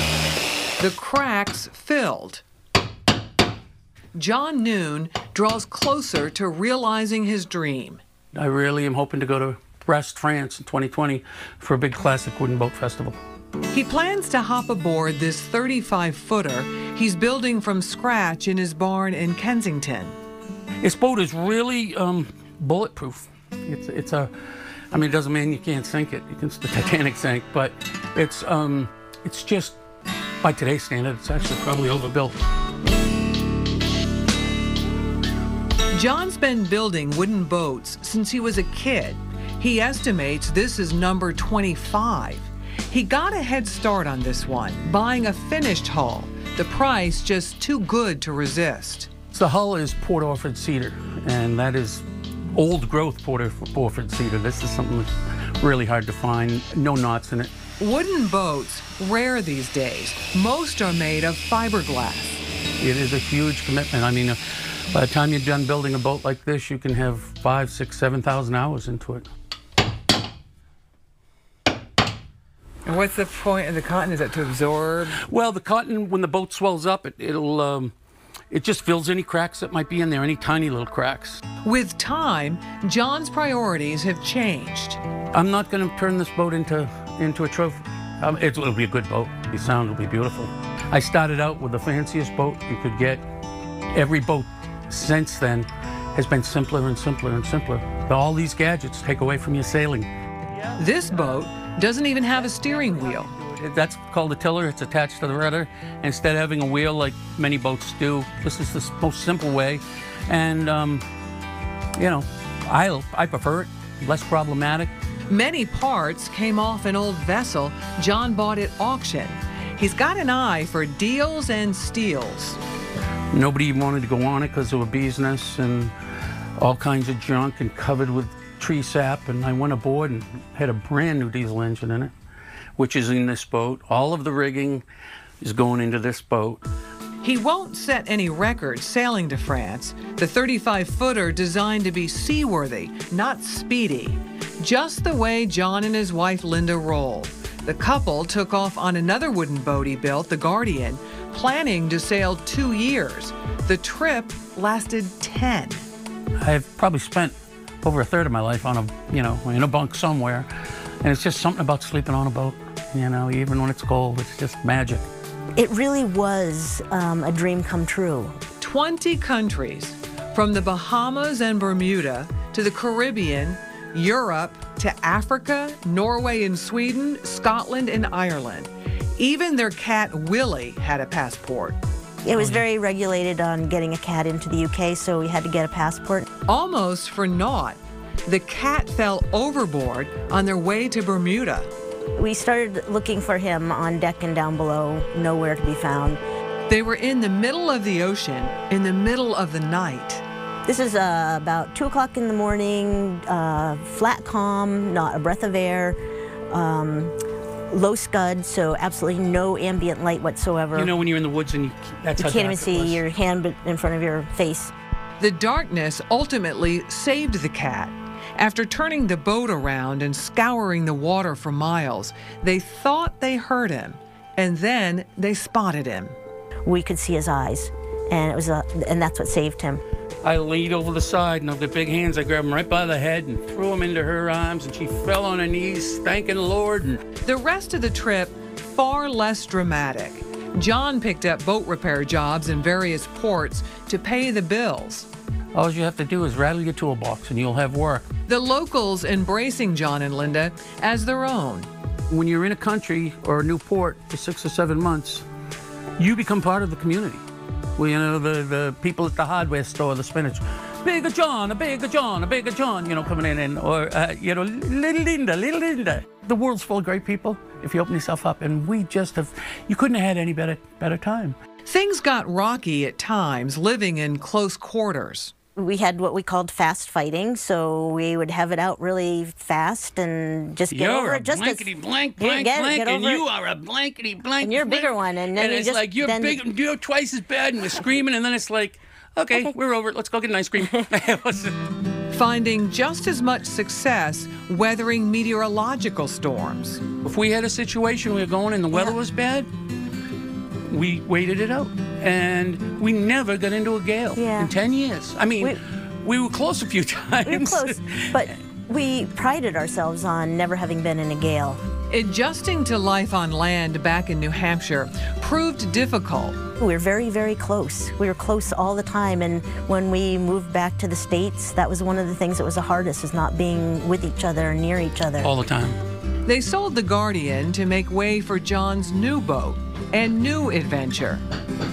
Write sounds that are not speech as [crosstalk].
the cracks filled. John Noon draws closer to realizing his dream. I really am hoping to go to Brest, France in 2020 for a big classic wooden boat festival. He plans to hop aboard this 35 footer he's building from scratch in his barn in Kensington. This boat is really um, bulletproof. It's, it's a, I mean, it doesn't mean you can't sink it. You can, the Titanic sank, but it's, um, it's just, by today's standard, it's actually probably overbuilt. John's been building wooden boats since he was a kid. He estimates this is number 25. He got a head start on this one, buying a finished hull. The price just too good to resist. The hull is Port Orford cedar, and that is old growth Port Orford cedar. This is something that's really hard to find. No knots in it. Wooden boats, rare these days. Most are made of fiberglass. It is a huge commitment. I mean, uh, by the time you're done building a boat like this, you can have five, six, seven thousand hours into it. And what's the point of the cotton? Is that to absorb? Well, the cotton, when the boat swells up, it, it'll um, it just fills any cracks that might be in there, any tiny little cracks. With time, John's priorities have changed. I'm not going to turn this boat into into a trophy. Um, it, will be a good boat. It'll sound. It'll be beautiful. I started out with the fanciest boat you could get. Every boat since then has been simpler and simpler and simpler. All these gadgets take away from your sailing. This boat doesn't even have a steering wheel. That's called a tiller. It's attached to the rudder. Instead of having a wheel like many boats do, this is the most simple way. And, um, you know, I, I prefer it. Less problematic. Many parts came off an old vessel John bought at auction. He's got an eye for deals and steals. Nobody wanted to go on it because of a bee's nest and all kinds of junk and covered with tree sap, and I went aboard and had a brand new diesel engine in it, which is in this boat. All of the rigging is going into this boat. He won't set any records sailing to France. The 35 footer designed to be seaworthy, not speedy. Just the way John and his wife Linda roll. The couple took off on another wooden boat he built, the Guardian, planning to sail two years. The trip lasted 10. I've probably spent over a third of my life on a, you know, in a bunk somewhere. And it's just something about sleeping on a boat, you know, even when it's cold, it's just magic. It really was um, a dream come true. 20 countries, from the Bahamas and Bermuda to the Caribbean, Europe to Africa, Norway and Sweden, Scotland and Ireland. Even their cat Willie had a passport. It was very regulated on getting a cat into the UK, so we had to get a passport. Almost for naught, the cat fell overboard on their way to Bermuda. We started looking for him on deck and down below, nowhere to be found. They were in the middle of the ocean, in the middle of the night. This is uh, about 2 o'clock in the morning, uh, flat calm, not a breath of air. Um, low scud, so absolutely no ambient light whatsoever. You know when you're in the woods and you, that's you can't even see your hand in front of your face. The darkness ultimately saved the cat. After turning the boat around and scouring the water for miles, they thought they heard him, and then they spotted him. We could see his eyes, and it was a, and that's what saved him. I leaned over the side, and with the big hands, I grabbed him right by the head and threw him into her arms, and she fell on her knees, thanking the Lord. And the rest of the trip, far less dramatic. John picked up boat repair jobs in various ports to pay the bills. All you have to do is rattle your toolbox and you'll have work. The locals embracing John and Linda as their own. When you're in a country or a new port for six or seven months, you become part of the community. Well, you know, the, the people at the hardware store, the spinach, bigger John, a bigger John, a bigger John, you know, coming in, and, or, uh, you know, little Linda, little Linda. The world's full of great people if you open yourself up, and we just have, you couldn't have had any better, better time. Things got rocky at times living in close quarters we had what we called fast fighting, so we would have it out really fast and just get you're over it. Just blankety blank blank get, blank, get and you are a blankety blank. And you're a bigger one, and then and you it's just, like you're big, you're twice as bad, and we're screaming, and then it's like, okay, okay. we're over it. Let's go get an ice cream. [laughs] [laughs] finding just as much success weathering meteorological storms. If we had a situation we were going and the weather Yeah. was bad, we waited it out. And we never got into a gale Yeah. in 10 years. I mean, We- we, were close a few [laughs] times. We were close, but we prided ourselves on never having been in a gale. Adjusting to life on land back in New Hampshire proved difficult. We were very, very close. We were close all the time. And when we moved back to the States, that was one of the things that was the hardest, is not being with each other and near each other. All the time. They sold the Guardian to make way for John's new boat and new adventure,